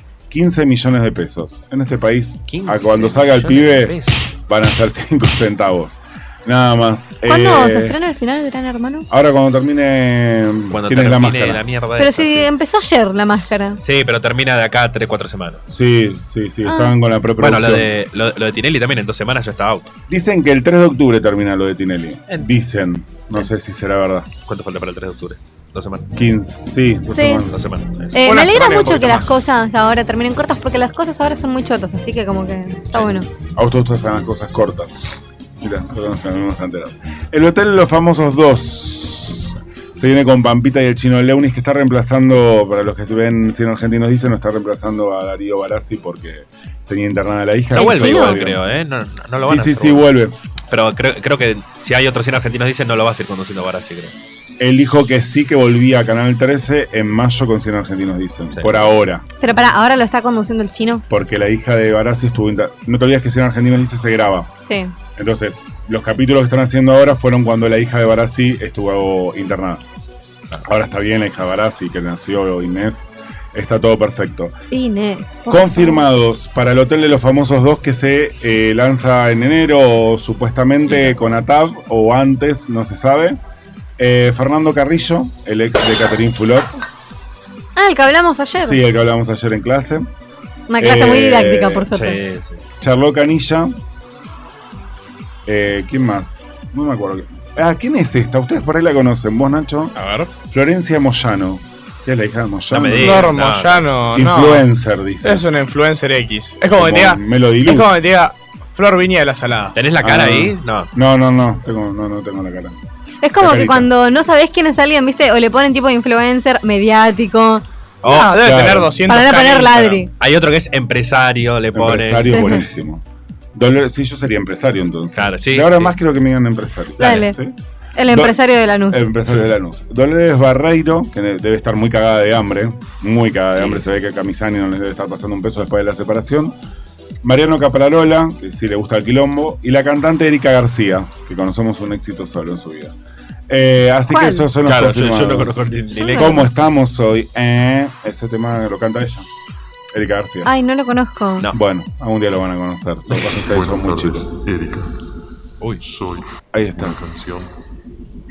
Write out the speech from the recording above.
15 millones de pesos. En este país, 15 a cuando salga el millones de pibe, pesos. van a ser 5 centavos. Nada más. ¿Cuándo Eh, se estrena el final del Gran Hermano? Ahora cuando termine. Cuando tienes termine la la, máscara. mierda Pero em- esa, si empezó ayer la máscara. sí. Sí, pero termina de acá 3-4 semanas. Sí, sí, sí. Ah. Estaban con la Bueno, preproducción. lo de, lo, lo de Tinelli también en dos semanas ya está out. Dicen que el 3 de octubre termina lo de Tinelli. En- Dicen. No sé si será verdad. ¿Cuánto falta para el 3 de octubre? Dos semanas. 15. Sí, dos Sí. semanas. Dos semanas. Eh, me Una alegra semana y un mucho que poquito las más. cosas ahora terminen cortas porque las cosas ahora son muy chotas, así que como que está bueno. A vos te gustan las cosas cortas. Mirá, perdón, que no nos enteramos. El Hotel de los Famosos 2. Se viene con Pampita y el chino Leunis, que está reemplazando, para los que ven siendo argentinos dicen, no está reemplazando a Darío Barassi porque tenía internada a la hija. No ¿El vuelve chino? igual, creo, ¿eh? No, no- no lo van Sí, a sí, hacer sí, volver. vuelve. Pero creo, creo que si hay otros 100 argentinos dicen no lo va a seguir conduciendo Barassi, creo. Él dijo que sí que volvía a Canal 13 en mayo con 100 argentinos dicen. Sí. Por ahora. Pero para, ahora lo está conduciendo el chino. Porque la hija de Barassi estuvo. inter- No te olvides que 100 argentinos dice se graba. Sí. Entonces, los capítulos que están haciendo ahora fueron cuando la hija de Barassi estuvo internada. Ahora está bien la hija de Barassi, que nació Inés. Está todo perfecto. Inés. por Confirmados para el Hotel de los Famosos 2 que se eh, lanza en enero, supuestamente con ATAV o antes, no se sabe. Eh, Fernando Carrillo, el ex de Catherine Fulop. favor. Ah, el que hablamos ayer. Sí, el que hablábamos ayer en clase. Una clase muy Eh, didáctica, por Sí, suerte. sí. Charló Canilla. Eh, ¿Quién más? No me acuerdo. Ah, ¿quién es esta? Ustedes por ahí la conocen. ¿Vos, Nacho? A ver. Florencia Moyano. ¿Qué es la hija de Moyano? No me digas. No, Moyano, no. Influencer, dice. Es un influencer X. Es como que te diga, Me lo es como diluyo. que te diga Flor Viña de la Salada. ¿Tenés la cara Ah. ahí? No. No, no, no. Tengo, no, no tengo la cara. Es como que Carita. cuando no sabés quién es alguien, ¿viste? O le ponen tipo de influencer, mediático, Oh, ah, debe claro. tener 200 para no K en poner Instagram. ladri. Hay otro que es empresario, le pone. Empresario buenísimo. Dolores, sí, yo sería empresario entonces. Claro, sí, De ahora sí. más quiero que me digan empresario. Dale. ¿Sí? El Do- empresario de Lanús. Empresario de Lanús. Dolores Barreiro, que debe estar muy cagada de hambre, muy cagada de hambre, se ve que a Camisani no les debe estar pasando un peso después de la separación. Mariano Caprarola, que sí le gusta el quilombo, y la cantante Erika García, que conocemos un éxito solo en su vida. Eh, así ¿Cuál? que esos son los Claro, yo, yo confirmados. no conozco ni, ni le- ¿Cómo estamos hoy? Eh, ese tema lo canta ella, Erika García. Ay, no lo conozco. No. Bueno, algún día lo van a conocer. Lo que pasa es que ustedes son muy chicos. Erika. Uy. Soy Ahí está. una canción.